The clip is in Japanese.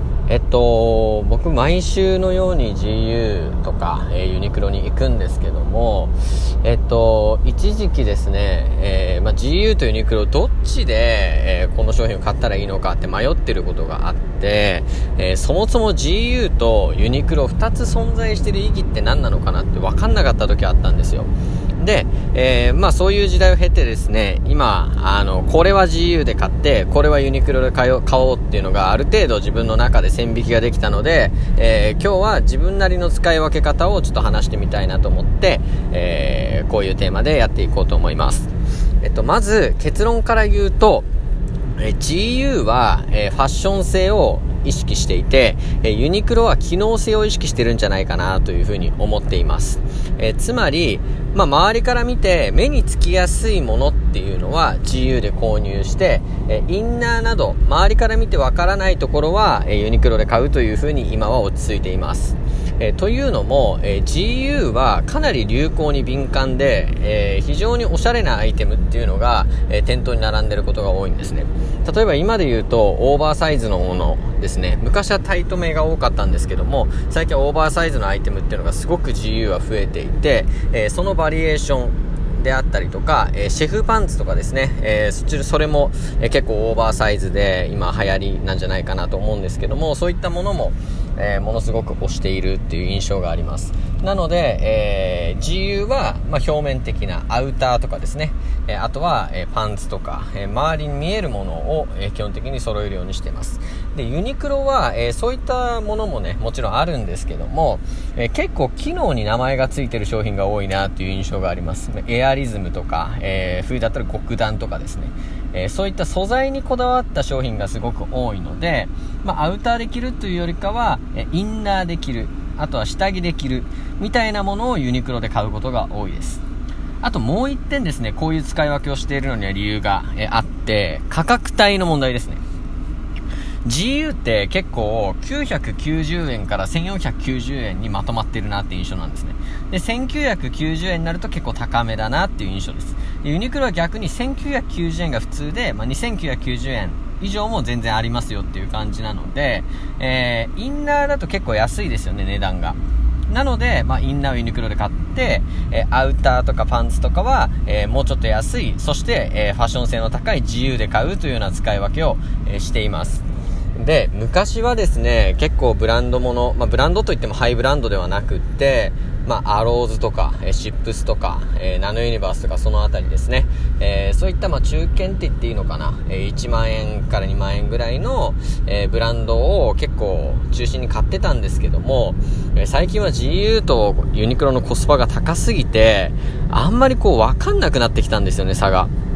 えっと、僕毎週のように GU とか、えー、ユニクロに行くんですけども、と、一時期ですね、えー、まあ、GU とユニクロどっちで、えー、この商品を買ったらいいのかって迷ってることがあって、えそもそも GU とユニクロ2つ存在してる意義って何なのかなって分かんなかった時あったんですよ。で、えー、まあそういう時代を経てですね、今、あの、これは GU で買って、これはユニクロで買おうっていうのがある程度自分の中で線引きができたので、えー、今日は自分なりの使い分け方をちょっと話してみたいなと思って、えー、こういうテーマでやっていこうと思います。えっと、まず結論から言うと、え GU は、えファッション性を意識していて、えユニクロは機能性を意識してるんじゃないかなというふうに思っています。えつまり、まあ、周りから見て目につきやすいものっていうのは GU で購入して、えインナーなど周りから見てわからないところは、えユニクロで買うというふうに今は落ち着いています。えー、というのも、えー、GU はかなり流行に敏感で、えー、非常におしゃれなアイテムっていうのが、え店頭に並んでることが多いんですね。例えば今で言うと、オーバーサイズのものですね。昔はタイトめが多かったんですけども、最近はオーバーサイズのアイテムっていうのがすごく GU は増えていて、えそのバリエーション、であったりとか、えー、シェフパンツとかですね、えー、そっち、それも、えー、結構オーバーサイズで今流行りなんじゃないかなと思うんですけども、そういったものも、えものすごく推しているっていう印象があります。なので、えー、GU は、まあ、表面的なアウターとかですね、えー、あとは、え、パンツとか、え周りに見えるものを、え基本的に揃えるようにしています。で、ユニクロは、えそういったものもね、もちろんあるんですけども、え結構機能に名前が付いてる商品が多いなっていう印象があります。エアリズムとか、え冬だったら極暖とかですね、えそういった素材にこだわった商品がすごく多いので、まあ、アウターで着るというよりかは、インナーで着る、あとは下着で着る、みたいなものをユニクロで買うことが多いです。あともう1点ですね、こういう使い分けをしているのには理由が、えあって、価格帯の問題ですね。GU って結構990円から1490円にまとまってるなって印象なんですね。で、1990円になると結構高めだなっていう印象です。でユニクロは逆に1990円が普通で、まあ、2990円以上も全然ありますよっていう感じなので、えー、インナーだと結構安いですよね、値段が。なので、まあ、インナーをユニクロで買って、えー、アウターとかパンツとかは、えー、もうちょっと安い、そして、えー、ファッション性の高い自由で買うというような使い分けを、えしています。で、昔はですね、結構ブランドもの、まあ、ブランドといってもハイブランドではなくって、まあ、アローズとか、えシップスとか、えー、ナノユニバースとかそのあたりですね、えー、そういったまあ中堅って言っていいのかな、えー、1万円から2万円ぐらいの、え、ブランドを結構中心に買ってたんですけども、え、最近は GU とユニクロのコスパが高すぎて、あんまりこうわかんなくなってきたんですよね、差が。